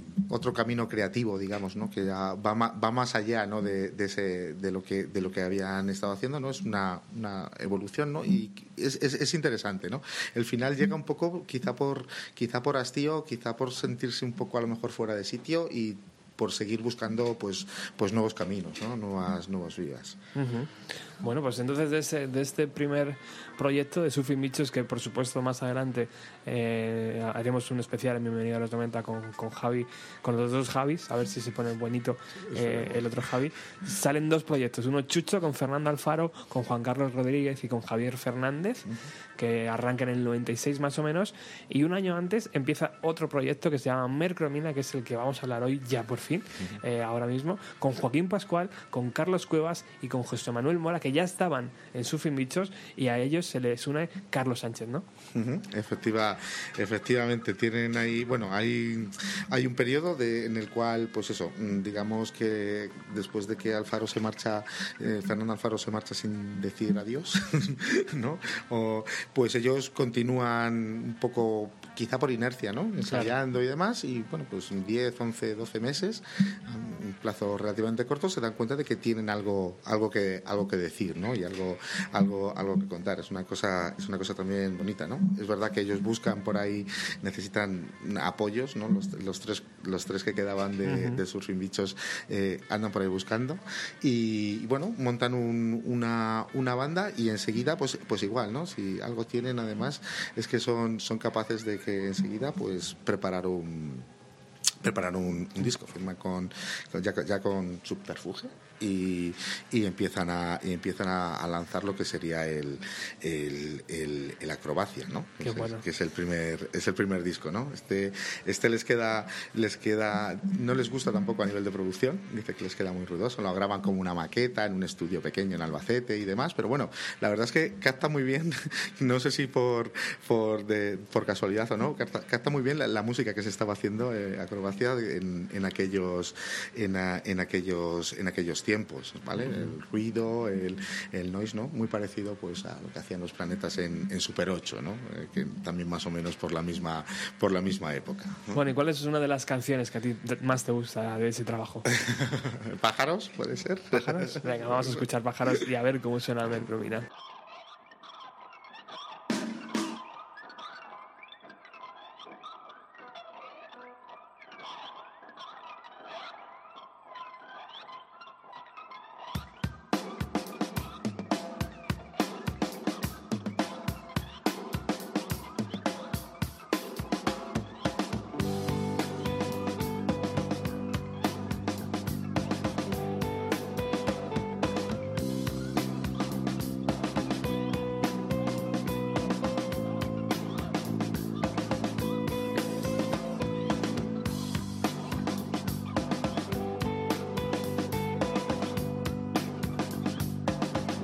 otro camino creativo, digamos, ¿no? que ya va, va más allá ¿no? de, de, ese, de, lo que, de lo que habían estado haciendo, ¿no? es una, una evolución ¿no? y es, es, es interesante. ¿no? El final llega un poco, quizá por, quizá por hastío, quizá por sentirse un poco a lo mejor fuera de sitio y por seguir buscando pues, pues nuevos caminos, ¿no? nuevas, nuevas vías. Bueno, pues entonces de, ese- de este primer proyecto de Surfing Bichos, que por supuesto más adelante eh, haremos un especial en Bienvenido a los 90 con, con Javi, con los dos Javis, a ver si se pone bonito eh, el otro Javi. Salen dos proyectos, uno Chucho con Fernando Alfaro, con Juan Carlos Rodríguez y con Javier Fernández, que arrancan en el 96 más o menos, y un año antes empieza otro proyecto que se llama Mercromina, que es el que vamos a hablar hoy ya por fin, eh, ahora mismo, con Joaquín Pascual, con Carlos Cuevas y con José Manuel Mora, que ya estaban en Surfing Bichos, y a ellos se les une Carlos Sánchez, ¿no? Efectiva, efectivamente, tienen ahí, bueno, hay, hay un periodo en el cual, pues eso, mm, digamos que después de que Alfaro se marcha, eh, Fernando Alfaro se marcha sin decir adiós, ¿no? O, pues ellos continúan un poco, quizá por inercia, ¿no? Ensayando y demás, y bueno, pues en 10, 11, 12 meses, un plazo relativamente corto, se dan cuenta de que tienen algo, algo que, algo que decir, ¿no? Y algo, algo, algo que contar. Es una cosa, es una cosa también bonita, ¿no? Es verdad que ellos buscan por ahí, necesitan apoyos, ¿no? Los, los tres, los tres que quedaban de, de Surfing Bichos eh, andan por ahí buscando. Y, y, bueno, montan un- una, una banda y enseguida, pues, pues igual, ¿no? Si algo tienen además es que son, son capaces de que enseguida, pues, preparar un preparar un, un disco, firman con, con- ya, ya con Subterfuge y, y empiezan a y empiezan a, a lanzar lo que sería el, el, el- el acrobacia, ¿no? Qué es- bueno. que es el primer es el primer disco, ¿no? Este este les queda les queda no les gusta tampoco a nivel de producción, dice que les queda muy ruidoso, lo graban como una maqueta en un estudio pequeño en Albacete y demás, pero bueno, la verdad es que capta muy bien, no sé si por por de- por casualidad o no, capta, capta muy bien la, la música que se estaba haciendo eh, acrobacia en, en aquellos en, en aquellos en aquellos tiempos, ¿vale? El ruido, el, el noise, ¿no? Muy parecido pues a lo que hacían los planetas en, en Super 8, ¿no? Eh, que también más o menos por la misma por la misma época. ¿no? Bueno, ¿y cuál es una de las canciones que a ti más te gusta de ese trabajo? Pájaros, puede ser. ¿Pájaros? Venga, vamos a escuchar pájaros y a ver cómo suena Mercromina.